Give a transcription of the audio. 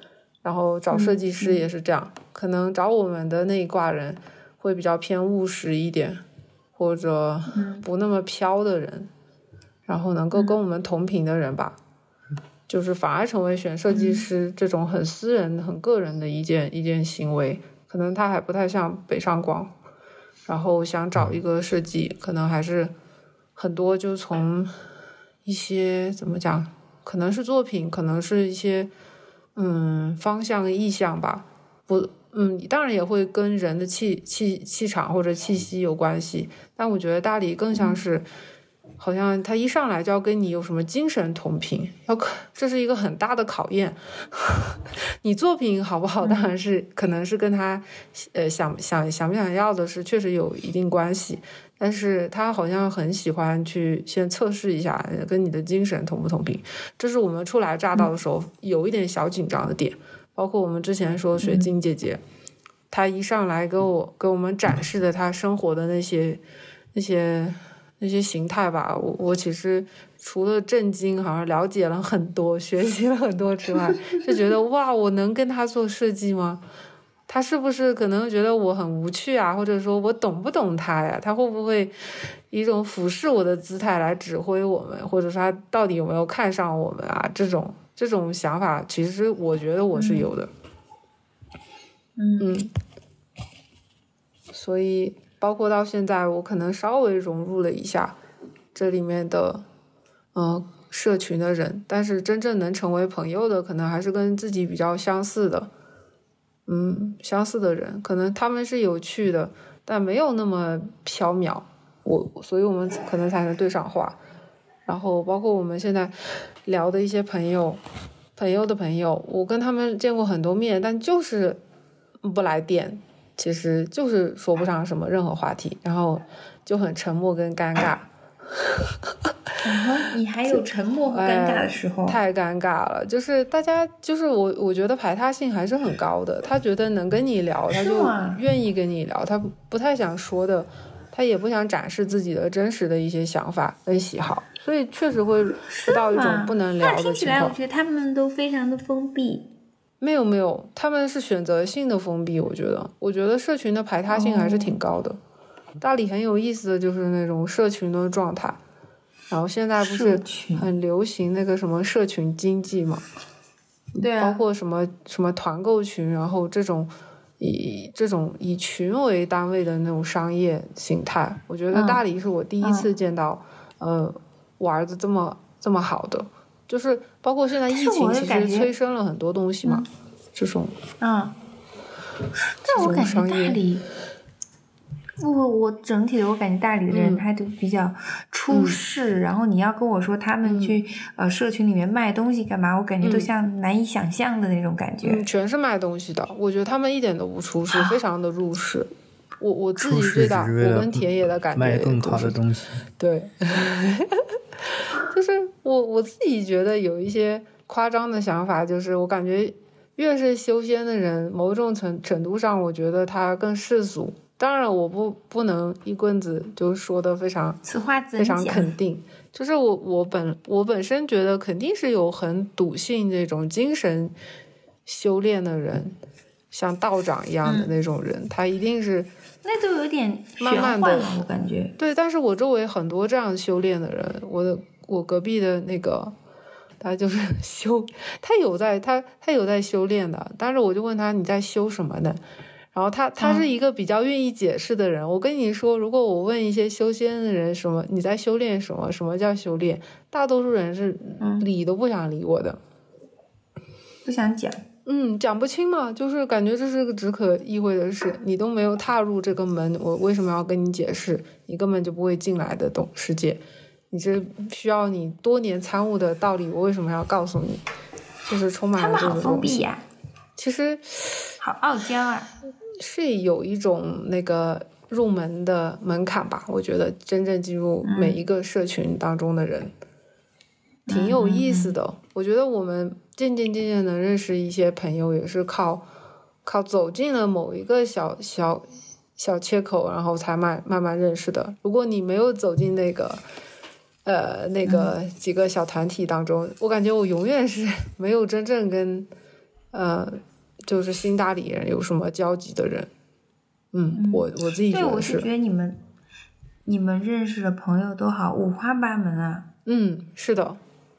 然后找设计师也是这样，可能找我们的那一挂人会比较偏务实一点，或者不那么飘的人，然后能够跟我们同频的人吧，就是反而成为选设计师这种很私人、很个人的一件一件行为，可能他还不太像北上广，然后想找一个设计，可能还是很多就从一些怎么讲，可能是作品，可能是一些嗯方向意向吧，不。嗯，当然也会跟人的气气气场或者气息有关系，但我觉得大理更像是，好像他一上来就要跟你有什么精神同频，要可 这是一个很大的考验。 你作品好不好，当然是可能是跟他呃想想想不想要的是确实有一定关系，但是他好像很喜欢去先测试一下呃跟你的精神同不同频，这是我们初来乍到的时候有一点小紧张的点。包括我们之前说水晶姐姐，她一上来给我给我们展示的她生活的那些那些那些形态吧，我我其实除了震惊，好像了解了很多， 学习了很多之外，就觉得哇，我能跟她做设计吗？她是不是可能觉得我很无趣啊，或者说我懂不懂她呀？她会不会以一种俯视我的姿态来指挥我们，或者说她到底有没有看上我们啊？这种这种想法，其实我觉得我是有的。嗯嗯，所以包括到现在，我可能稍微融入了一下这里面的呃社群的人，但是真正能成为朋友的，可能还是跟自己比较相似的，嗯，相似的人，可能他们是有趣的，但没有那么缥缈，我，所以我们可能才能对上话。然后包括我们现在聊的一些朋友，朋友的朋友，我跟他们见过很多面，但就是不来电，其实就是说不上什么任何话题，然后就很沉默跟尴尬，嗯你还有沉默和尴尬的时候，呃太尴尬了。就是大家就是我，我觉得排他性还是很高的。他觉得能跟你聊，他是就吗愿意跟你聊，他不不太想说的，他也不想展示自己的真实的一些想法跟喜好，所以确实会是遇到一种吗不能聊那的听起情来，我况。觉得他们都非常的封闭。没有没有，他们是选择性的封闭。我觉得，我觉得社群的排他性还是哦挺高的。大理很有意思的就是那种社群的状态，然后现在不社是群很流行那个什么社群经济嘛，对包括什么什么团购群，然后这种以这种以群为单位的那种商业形态，我觉得嗯大理是我第一次见到，呃，玩的这么这么好的，就是包括现在疫但是情我也其感实觉催生了很多东西嘛，这种嗯，但这我种感觉商业大理，我我整体的我感觉大理的人嗯他就比较出世，然后你要跟我说他们去、呃社群里面卖东西干嘛，我感觉都嗯像难以想象的那种感觉。嗯，全是卖东西的，我觉得他们一点都不啊出世，非常的入世。我我自出己世最大，只是为我了跟田野的感嗯觉卖更都好是的东西。对， 就是我我自己觉得有一些夸张的想法，就是我感觉越是修仙的人，某种程程度上，我觉得他更世俗。当然，我不不能一棍子就说的非常此话怎非常讲？肯定，就是我我本我本身觉得肯定是有很笃信这种精神修炼的人，像道长一样的那种人，他一定是那都有点玄嗯慢慢幻地了，我感觉。对，但是我周围很多这样修炼的人，我的我隔壁的那个，他就是 修，他有在他他有在修炼的，但是我就问他你在修什么呢？然后他他是一个比较愿意解释的人。我跟你说，如果我问一些修仙的人什么你在修炼什么，什么叫修炼，大多数人是嗯理都不想理我的。不想讲，嗯，讲不清嘛，就是感觉这是个只可意会的事，你都没有踏入这个门，我为什么要跟你解释？你根本就不会进来的懂世界，你这需要你多年参悟的道理，我为什么要告诉你？就是充他满了们这好种封东闭西。呀、其实好傲娇啊！是有一种那个入门嗯的门槛吧，我觉得真正进入每一个社群当中的人，挺有嗯意思的。我觉得我们渐渐渐渐能认识一些朋友，也是靠靠走进了某一个小小小切口，然后才慢慢慢认识的。如果你没有走进那个呃那个嗯几个小团体当中，我感觉我永远是 没有真正跟呃就是新大理人有什么交集的人。嗯，我我自己觉对，我得是觉得你们你们认识的朋友都好五花八门啊。嗯，是的，